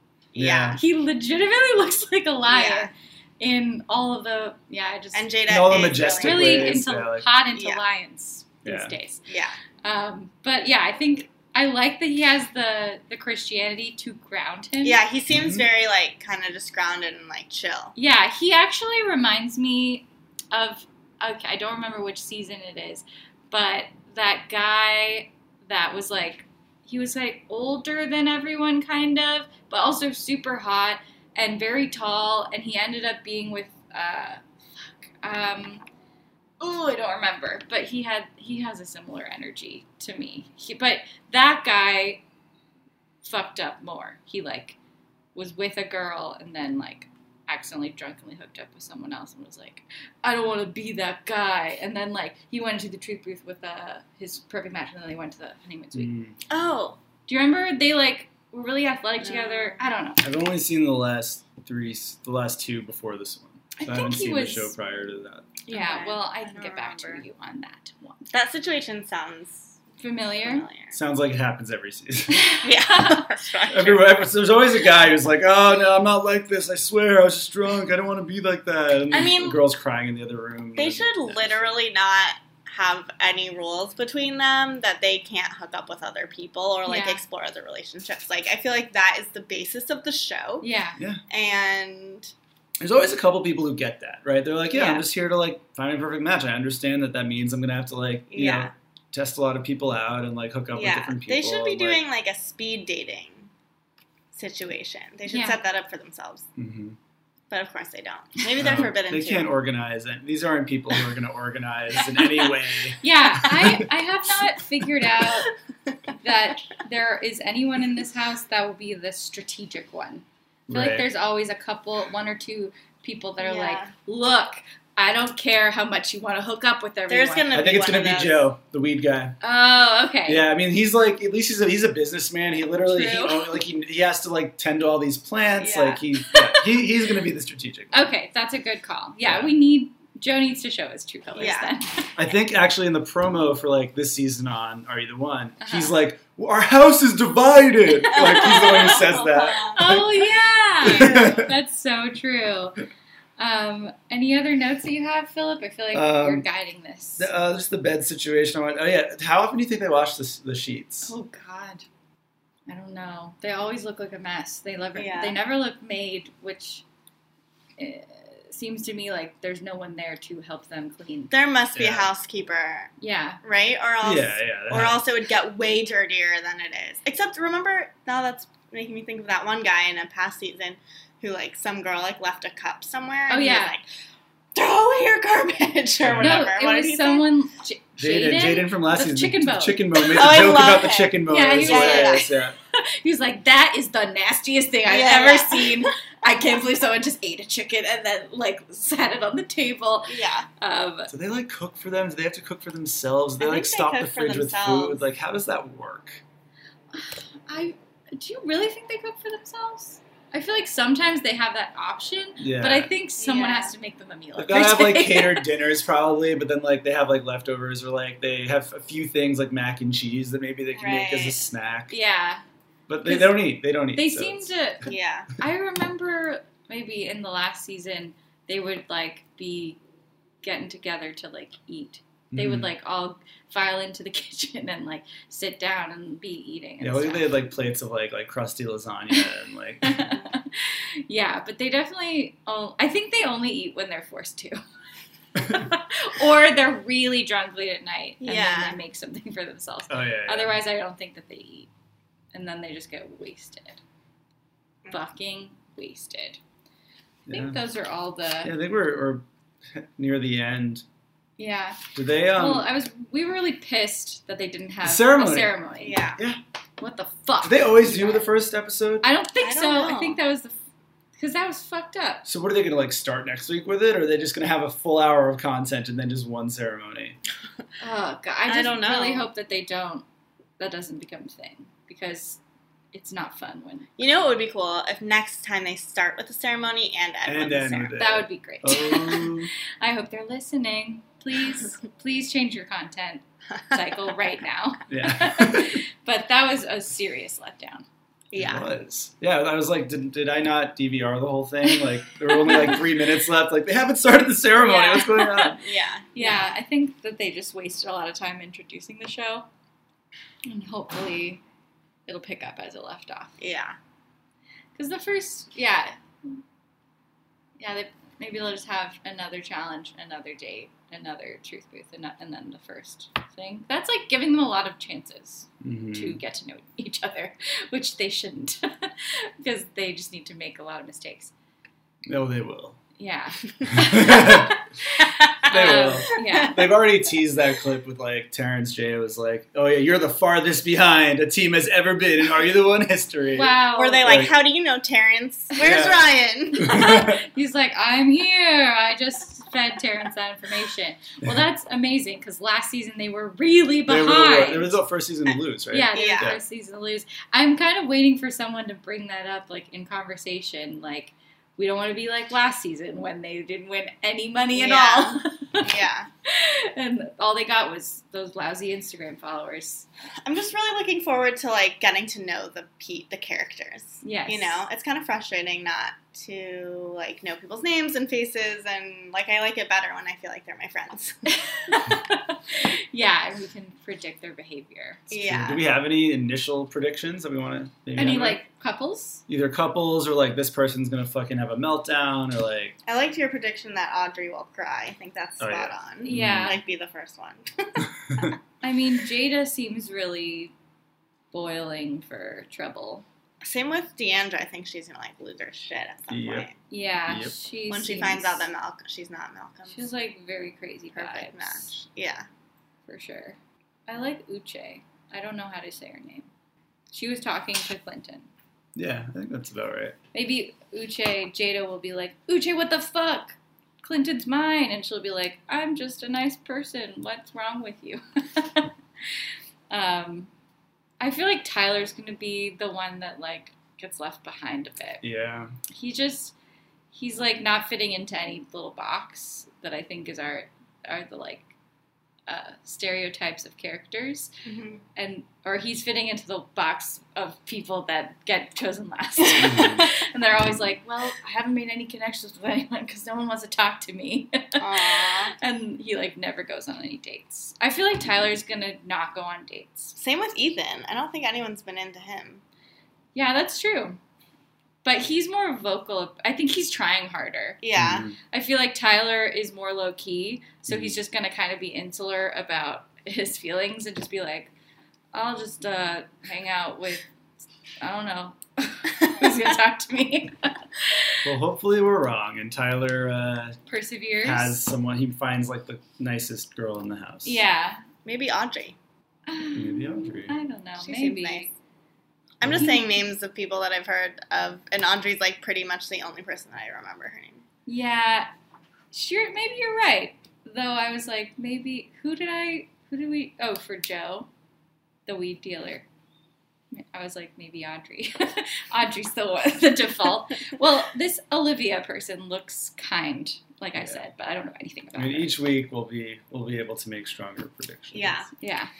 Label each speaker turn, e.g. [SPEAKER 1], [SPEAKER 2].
[SPEAKER 1] Yeah.
[SPEAKER 2] Yeah.
[SPEAKER 3] He legitimately looks like a lion
[SPEAKER 2] Yeah.
[SPEAKER 3] in all of the. Yeah, I just
[SPEAKER 2] And Jada
[SPEAKER 1] And all the
[SPEAKER 2] is
[SPEAKER 1] majestic
[SPEAKER 2] really,
[SPEAKER 3] really
[SPEAKER 1] ways,
[SPEAKER 3] into
[SPEAKER 1] yeah, like-
[SPEAKER 3] hot into
[SPEAKER 2] Yeah.
[SPEAKER 3] lions these
[SPEAKER 1] Yeah.
[SPEAKER 3] days.
[SPEAKER 2] yeah.
[SPEAKER 3] Um, but yeah, I think I like that he has the the Christianity to ground him.
[SPEAKER 2] Yeah, he seems
[SPEAKER 1] Mhm.
[SPEAKER 2] very like kind of just grounded and like chill.
[SPEAKER 3] Yeah, he actually reminds me of okay, I don't remember which season it is, but that guy that was like he was like older than everyone kind of, but also super hot and very tall and he ended up being with uh fuck, um Oh, I don't remember, but he had he has a similar energy to me. He, but that guy fucked up more. He like was with a girl and then like accidentally drunkenly hooked up with someone else and was like, I don't want to be that guy. And then like he went into the truth booth with uh, his perfect match, and then they went to the honeymoon suite.
[SPEAKER 1] Mm.
[SPEAKER 2] Oh,
[SPEAKER 3] Do you remember they like were really athletic
[SPEAKER 2] No.
[SPEAKER 3] together? I don't know.
[SPEAKER 1] I've only seen the last three, the last two before this one.
[SPEAKER 3] I
[SPEAKER 1] So I,
[SPEAKER 3] think
[SPEAKER 1] haven't
[SPEAKER 3] he
[SPEAKER 1] seen
[SPEAKER 3] was.
[SPEAKER 1] the show prior to that.
[SPEAKER 3] Yeah,
[SPEAKER 2] Okay.
[SPEAKER 3] well, I
[SPEAKER 2] I
[SPEAKER 3] can
[SPEAKER 2] don't
[SPEAKER 3] get back
[SPEAKER 2] remember.
[SPEAKER 3] to you on that one.
[SPEAKER 2] that situation sounds
[SPEAKER 3] Familiar?
[SPEAKER 2] familiar.
[SPEAKER 1] Sounds like it happens every season.
[SPEAKER 2] Yeah, that's right.
[SPEAKER 1] Everywhere, there's always a guy who's like, "Oh no, I'm not like this. I swear, I was just drunk. I don't want to be like that." And
[SPEAKER 2] I mean,
[SPEAKER 1] the girls crying in the other room.
[SPEAKER 2] They
[SPEAKER 1] and-
[SPEAKER 2] should
[SPEAKER 1] yeah.
[SPEAKER 2] literally not have any rules between them that they can't hook up with other people or like
[SPEAKER 3] Yeah.
[SPEAKER 2] explore other relationships. Like I feel like that is the basis of the show.
[SPEAKER 3] yeah.
[SPEAKER 2] And
[SPEAKER 1] There's always a couple people who get that, right? They're like, "Yeah,
[SPEAKER 3] Yeah.
[SPEAKER 1] I'm just here to like find a perfect match. I understand that that means I'm gonna have to like, you
[SPEAKER 2] Yeah.
[SPEAKER 1] know, test a lot of people out and like hook up with
[SPEAKER 2] yeah,
[SPEAKER 1] different people."
[SPEAKER 2] they should be
[SPEAKER 1] and,
[SPEAKER 2] doing like a speed dating situation. They should
[SPEAKER 3] Yeah.
[SPEAKER 2] set that up for themselves.
[SPEAKER 1] Like, mhm.
[SPEAKER 2] But of course they don't. Maybe they're
[SPEAKER 1] Um,
[SPEAKER 2] forbidden
[SPEAKER 1] They
[SPEAKER 2] to.
[SPEAKER 1] can't organize it. These aren't people who are going to organize in any way.
[SPEAKER 3] Yeah, I, I have not figured out that there is anyone in this house that will be the strategic one. I feel
[SPEAKER 1] right.
[SPEAKER 3] like there's always a couple, one or two people that are
[SPEAKER 2] Yeah.
[SPEAKER 3] like, look, I don't care how much you want to hook up with everyone.
[SPEAKER 2] There's gonna
[SPEAKER 1] I think
[SPEAKER 2] be
[SPEAKER 1] it's
[SPEAKER 2] one
[SPEAKER 1] going to
[SPEAKER 2] of
[SPEAKER 1] be
[SPEAKER 2] those.
[SPEAKER 1] Joe, the weed guy.
[SPEAKER 3] Oh, okay.
[SPEAKER 1] Yeah, I mean, he's like at least he's a, he's a businessman. He literally he,
[SPEAKER 3] True.
[SPEAKER 1] own- like he, he has to like tend to all these plants.
[SPEAKER 3] Yeah.
[SPEAKER 1] Like he, yeah, he he's gonna be the strategic.
[SPEAKER 3] Okay, that's a good call. Yeah,
[SPEAKER 1] Yeah.
[SPEAKER 3] we need Joe needs to show his true colors
[SPEAKER 2] Yeah.
[SPEAKER 3] then.
[SPEAKER 1] I think actually in the promo for like this season on Are You the One, he's
[SPEAKER 3] Uh-huh.
[SPEAKER 1] like well, our house is divided. like he's the one who says that.
[SPEAKER 3] oh yeah, that's so true. Um, any other notes that you have, Philip? I feel like
[SPEAKER 1] Um,
[SPEAKER 3] you're guiding this.
[SPEAKER 1] The, uh, just the bed situation. I went, oh yeah. How often do you think they wash the the sheets?
[SPEAKER 3] oh God, I don't know. They always look like a mess. They never
[SPEAKER 2] Yeah.
[SPEAKER 3] they never look made, which uh, seems to me like there's no one there to help them clean.
[SPEAKER 2] There must be a
[SPEAKER 1] Yeah.
[SPEAKER 2] housekeeper,
[SPEAKER 3] Yeah,
[SPEAKER 2] right? Or
[SPEAKER 1] Yeah,
[SPEAKER 2] else
[SPEAKER 1] yeah. that
[SPEAKER 2] or
[SPEAKER 1] happens.
[SPEAKER 2] else it would get way dirtier than it is. Except remember now that's making me think of that one guy in a past season who like some girl like left a cup somewhere. And
[SPEAKER 3] Oh,
[SPEAKER 2] he was
[SPEAKER 3] yeah.
[SPEAKER 2] like throw away your garbage or
[SPEAKER 1] No,
[SPEAKER 2] whatever.
[SPEAKER 3] no, it
[SPEAKER 2] what did
[SPEAKER 3] was
[SPEAKER 2] he
[SPEAKER 3] someone. J-
[SPEAKER 1] Jaden, Jaden from last
[SPEAKER 3] The
[SPEAKER 1] season,
[SPEAKER 3] chicken
[SPEAKER 1] the
[SPEAKER 3] bone.
[SPEAKER 1] chicken bone made
[SPEAKER 2] Oh,
[SPEAKER 1] the
[SPEAKER 2] I
[SPEAKER 1] joke
[SPEAKER 2] love
[SPEAKER 1] about the
[SPEAKER 2] it.
[SPEAKER 1] chicken bone.
[SPEAKER 3] Yeah, he
[SPEAKER 1] is
[SPEAKER 2] was like-
[SPEAKER 1] hilarious, yeah.
[SPEAKER 3] He's like, that is the nastiest thing I've
[SPEAKER 2] Yeah,
[SPEAKER 3] ever
[SPEAKER 2] yeah.
[SPEAKER 3] seen. I can't believe someone just ate a chicken and then like sat it on the table.
[SPEAKER 2] say? Yeah.
[SPEAKER 3] Um,
[SPEAKER 1] So they like cook for them. Do they have to cook for themselves? Do they
[SPEAKER 2] I think
[SPEAKER 1] like
[SPEAKER 2] they
[SPEAKER 1] stock the
[SPEAKER 2] cook for
[SPEAKER 1] fridge with
[SPEAKER 2] themselves.
[SPEAKER 1] food. Like how does that work?
[SPEAKER 3] I do you really think they cook for themselves? I feel like sometimes they have that option,
[SPEAKER 1] Yeah.
[SPEAKER 3] but I think someone
[SPEAKER 2] Yeah.
[SPEAKER 3] has to make them a meal.
[SPEAKER 1] They've
[SPEAKER 3] every
[SPEAKER 1] gotta have like
[SPEAKER 3] day.
[SPEAKER 1] catered dinners probably, but then like they have like leftovers or like they have a few things like mac and cheese that maybe they can make as a
[SPEAKER 2] Right.
[SPEAKER 1] snack.
[SPEAKER 3] yeah,
[SPEAKER 1] But they
[SPEAKER 3] 'Cause
[SPEAKER 1] don't eat. They don't eat.
[SPEAKER 3] they
[SPEAKER 1] so
[SPEAKER 3] seem
[SPEAKER 1] it's-
[SPEAKER 3] to.
[SPEAKER 2] Yeah.
[SPEAKER 3] I remember maybe in the last season they would like be getting together to like eat. They would
[SPEAKER 1] Mhm.
[SPEAKER 3] like all file into the kitchen and like sit down and be eating. And
[SPEAKER 1] Yeah, well,
[SPEAKER 3] stuff.
[SPEAKER 1] they had like plates of like like crusty lasagna and like oh,
[SPEAKER 3] yeah, but they definitely. Oh, I think they only eat when they're forced to, or they're really drunk late at night, and
[SPEAKER 2] Yeah.
[SPEAKER 3] then they make something for themselves.
[SPEAKER 1] oh yeah. yeah.
[SPEAKER 3] Otherwise, I don't think that they eat, and then they just get wasted, fucking wasted. I
[SPEAKER 1] Mm. yeah.
[SPEAKER 3] think those are all
[SPEAKER 1] Yeah,
[SPEAKER 3] the
[SPEAKER 1] I think we're, we're near the end.
[SPEAKER 3] yeah.
[SPEAKER 1] Do they um
[SPEAKER 3] well, I was we were really pissed that they didn't have
[SPEAKER 1] ceremony.
[SPEAKER 3] A ceremony.
[SPEAKER 2] Yeah.
[SPEAKER 3] What the fuck?
[SPEAKER 1] do they always do the first episode?
[SPEAKER 3] I don't think
[SPEAKER 2] I don't
[SPEAKER 3] so. I
[SPEAKER 2] know.
[SPEAKER 3] think that was the because that was fucked up.
[SPEAKER 1] So what are they going to like start next week with it, or are they just going to have a full hour of content and then just one ceremony?
[SPEAKER 3] Oh god, I just
[SPEAKER 2] don't know.
[SPEAKER 3] really hope that they don't. That doesn't become a thing because it's not fun when
[SPEAKER 2] You know what would be cool if next time they start with the ceremony and end
[SPEAKER 1] And
[SPEAKER 2] with the
[SPEAKER 1] end
[SPEAKER 2] ceremony.
[SPEAKER 1] with it.
[SPEAKER 3] that would be great.
[SPEAKER 1] Oh,
[SPEAKER 3] I hope they're listening. Please, please change your content cycle right now.
[SPEAKER 1] yeah.
[SPEAKER 3] But that was a serious letdown.
[SPEAKER 2] Yeah.
[SPEAKER 1] It was. Yeah, I was like, did, did I not DVR the whole thing? Like, there were only like three minutes left. Like, they haven't started the ceremony.
[SPEAKER 3] Yeah.
[SPEAKER 1] What's going on?
[SPEAKER 2] Yeah.
[SPEAKER 3] Yeah, I think that they just wasted a lot of time introducing the show and hopefully it'll pick up as it left off.
[SPEAKER 2] Yeah.
[SPEAKER 3] Because the first, yeah, yeah, they, maybe they'll just have another challenge, another date, another truth booth, and, not- and then the first thing. That's like giving them a lot of chances
[SPEAKER 1] Mm-hmm.
[SPEAKER 3] to get to know each other, which they shouldn't, because they just need to make a lot of mistakes.
[SPEAKER 1] No, they will.
[SPEAKER 3] Yeah,
[SPEAKER 1] They will.
[SPEAKER 3] yeah,
[SPEAKER 1] They've already teased that clip with like Terrence J was like, "Oh yeah, you're the farthest behind a team has ever been in Are You the One history."
[SPEAKER 3] wow.
[SPEAKER 2] Were they like,
[SPEAKER 1] Like-
[SPEAKER 2] how do you know Terrence? Where's
[SPEAKER 1] Yeah.
[SPEAKER 2] Ryan?
[SPEAKER 3] He's like, I'm here. I just fed Terrence that information. Well, that's amazing because last season they were really
[SPEAKER 1] They were
[SPEAKER 3] behind.
[SPEAKER 1] the wor- It was the first season to lose, right?
[SPEAKER 3] Yeah, they
[SPEAKER 2] Yeah.
[SPEAKER 3] were first season to lose. I'm kind of waiting for someone to bring that up, like in conversation. Like, we don't want to be like last season when they didn't win any money at
[SPEAKER 2] Yeah.
[SPEAKER 3] all,
[SPEAKER 2] yeah.
[SPEAKER 3] and all they got was those lousy Instagram followers.
[SPEAKER 2] I'm just really looking forward to like getting to know the Pete the characters.
[SPEAKER 3] Yes.
[SPEAKER 2] You know, it's kind of frustrating not to like know people's names and faces and like I like it better when I feel like they're my friends.
[SPEAKER 3] yeah, and we can predict their behavior.
[SPEAKER 1] Do
[SPEAKER 2] yeah.
[SPEAKER 1] we have any initial predictions that we want to?
[SPEAKER 3] Any like couples?
[SPEAKER 1] either couples or like this person's gonna fucking have a meltdown or like
[SPEAKER 2] I liked your prediction that Audrey will cry. I think that's
[SPEAKER 1] Oh,
[SPEAKER 2] spot
[SPEAKER 1] yeah.
[SPEAKER 2] on.
[SPEAKER 3] Yeah.
[SPEAKER 2] Like be the first one.
[SPEAKER 3] I mean, Jada seems really boiling for trouble.
[SPEAKER 2] Same with Deandra. I think she's gonna like lose her shit at some
[SPEAKER 1] Yep.
[SPEAKER 2] point
[SPEAKER 3] Yeah,
[SPEAKER 1] Yep.
[SPEAKER 3] she
[SPEAKER 2] when she
[SPEAKER 3] seems-
[SPEAKER 2] finds out that Malcolm she's not Malcolm.
[SPEAKER 3] she's like very crazy.
[SPEAKER 2] perfect
[SPEAKER 3] vibes.
[SPEAKER 2] match. Yeah.
[SPEAKER 3] for sure. I like Uche. I don't know how to say her name. She was talking to Clinton.
[SPEAKER 1] yeah, I think that's about right.
[SPEAKER 3] Maybe Uche Jada will be like, Uche, what the fuck? Clinton's mine, and she'll be like, I'm just a nice person. What's wrong with you? um, I feel like Tyler's gonna be the one that like gets left behind a bit.
[SPEAKER 1] Yeah,
[SPEAKER 3] He just he's like not fitting into any little box that I think is our are the like uh, stereotypes of characters.
[SPEAKER 2] Mhm.
[SPEAKER 3] and or he's fitting into the box of people that get chosen last.
[SPEAKER 1] Mhm.
[SPEAKER 3] and they're always like, "Well, I haven't made any connections with anyone because no one wants to talk to me."
[SPEAKER 2] Aw.
[SPEAKER 3] and he like never goes on any dates. I feel like Tyler's gonna not go on dates.
[SPEAKER 2] Same with Ethan. I don't think anyone's been into him.
[SPEAKER 3] Yeah, that's true. But he's more vocal. I think he's trying harder.
[SPEAKER 2] Yeah.
[SPEAKER 1] Mhm.
[SPEAKER 3] I feel like Tyler is more low key, so
[SPEAKER 1] Mhm.
[SPEAKER 3] he's just gonna kind of be insular about his feelings and just be like, "I'll just uh, hang out with, I don't know, who's gonna talk to me."
[SPEAKER 1] Well, hopefully we're wrong, and Tyler uh,
[SPEAKER 3] Perseveres.
[SPEAKER 1] has someone he finds like the nicest girl in the house.
[SPEAKER 3] yeah.
[SPEAKER 2] Maybe Audrey.
[SPEAKER 1] maybe Audrey.
[SPEAKER 3] I don't know.
[SPEAKER 2] She seems
[SPEAKER 3] maybe.
[SPEAKER 2] nice. I'm just saying names of people that I've heard of, and Audrey's like pretty much the only person that I remember her name.
[SPEAKER 3] Yeah. Sure. Maybe you're right. Though I was like, maybe who did I? Who did we? Oh, for Joe, the weed dealer. I was like, maybe Audrey. Audrey's the one, the default. well, this Olivia person looks kind, like I
[SPEAKER 1] Yeah.
[SPEAKER 3] said, but I don't know anything about
[SPEAKER 1] I mean,
[SPEAKER 3] her.
[SPEAKER 1] each week we'll be we'll be able to make stronger predictions.
[SPEAKER 2] Yeah.
[SPEAKER 3] Yeah.